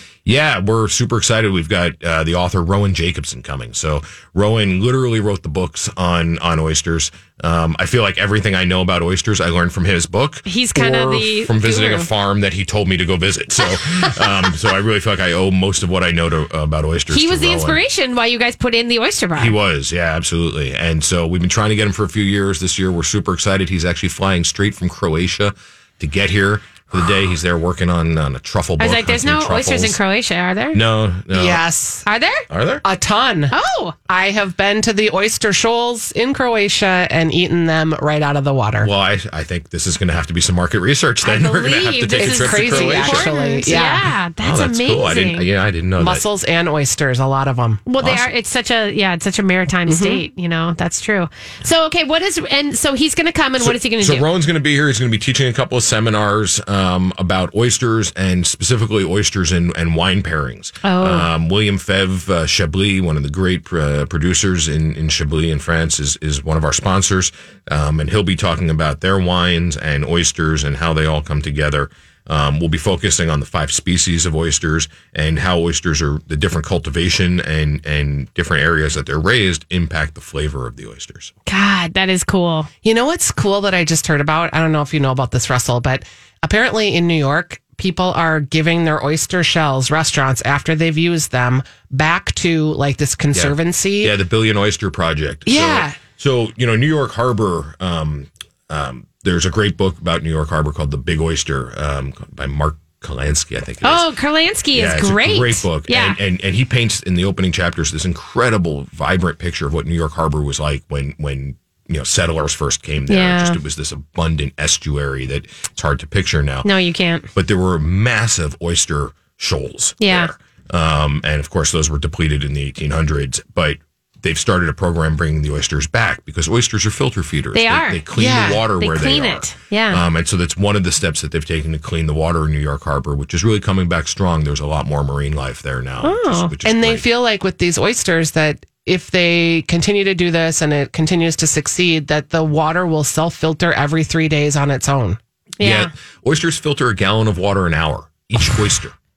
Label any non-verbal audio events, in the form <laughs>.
Yeah, we're super excited. We've got uh, the author Rowan Jacobson coming. So Rowan literally wrote the books on on oysters. Um, I feel like everything I know about oysters I learned from his book. He's kinda or the from visiting guru. a farm that he told me to go <laughs> visit. So, um, so I really feel like I owe most of what I know to, about oysters. He to was the Rowan. inspiration why you guys put in the oyster bar. He was, yeah, absolutely. And so we've been trying to get him for a few years. This year, we're super excited. He's actually flying straight from Croatia to get here for the day. He's there working on, on a truffle. I was book, like, there's no hunting oysters in truffles. Croatia, are there? No, Uh, no. Yes. Are there? Are there? A ton. Oh, I have been to the oyster shoals in Croatia and eaten them right out of the water. Well, I, I think this is going to have to be some market research. <laughs> Then <laughs> we're going to have to believe take a this trip is crazy, to Croatia. actually. Yeah. Yeah. Oh, that's, that's amazing. cool. I didn't. Yeah, I didn't know that. Mussels and oysters, a lot of them. Well, they are. It's such a yeah. It's such a maritime state. You know, that's true. So okay, what is and so he's going to come and what is he going to so do? Rowan's going to be here. He's going to be teaching a couple of seminars um, about oysters and specifically oysters and, and wine pairings. Oh. Um, William Fev uh, Chablis, one of the great uh, producers in, in Chablis in France, is, is one of our sponsors. Um, and he'll be talking about their wines and oysters and how they all come together. Um, we'll be focusing on the five species of oysters and how oysters are the different cultivation and, and different areas that they're raised impact the flavor of the oysters. God, that is cool. You know what's cool that I just heard about? I don't know if you know about this, Russell, but apparently in New York, people are giving their oyster shells, restaurants, after they've used them, back to like this conservancy. Yeah, the Billion Oyster Project. So- Yeah. So, you know, New York Harbor. Um, um, there's a great book about New York Harbor called The Big Oyster um, by Mark Kalansky, I think. it is. Oh, Kurlansky Yeah, is it's great. a great book. Yeah. And, and and he paints in the opening chapters this incredible, vibrant picture of what New York Harbor was like when when you know settlers first came there. Yeah. Just it was this abundant estuary that it's hard to picture now no, you can't. but there were massive oyster shoals. Yeah. there. Um, and of course, those were depleted in the 1800s, but they've started a program bringing the oysters back because oysters are filter feeders. They are. They clean Yeah, the water they where clean they are. it. Yeah. Um, and so that's one of the steps that they've taken to clean the water in New York Harbor, which is really coming back strong. There's a lot more marine life there now. which Oh. is- which is and they great. feel like with these oysters that if they continue to do this and it continues to succeed, that the water will self filter every three days on its own. Yeah. Oysters filter a gallon of water an hour, <sighs> each oyster.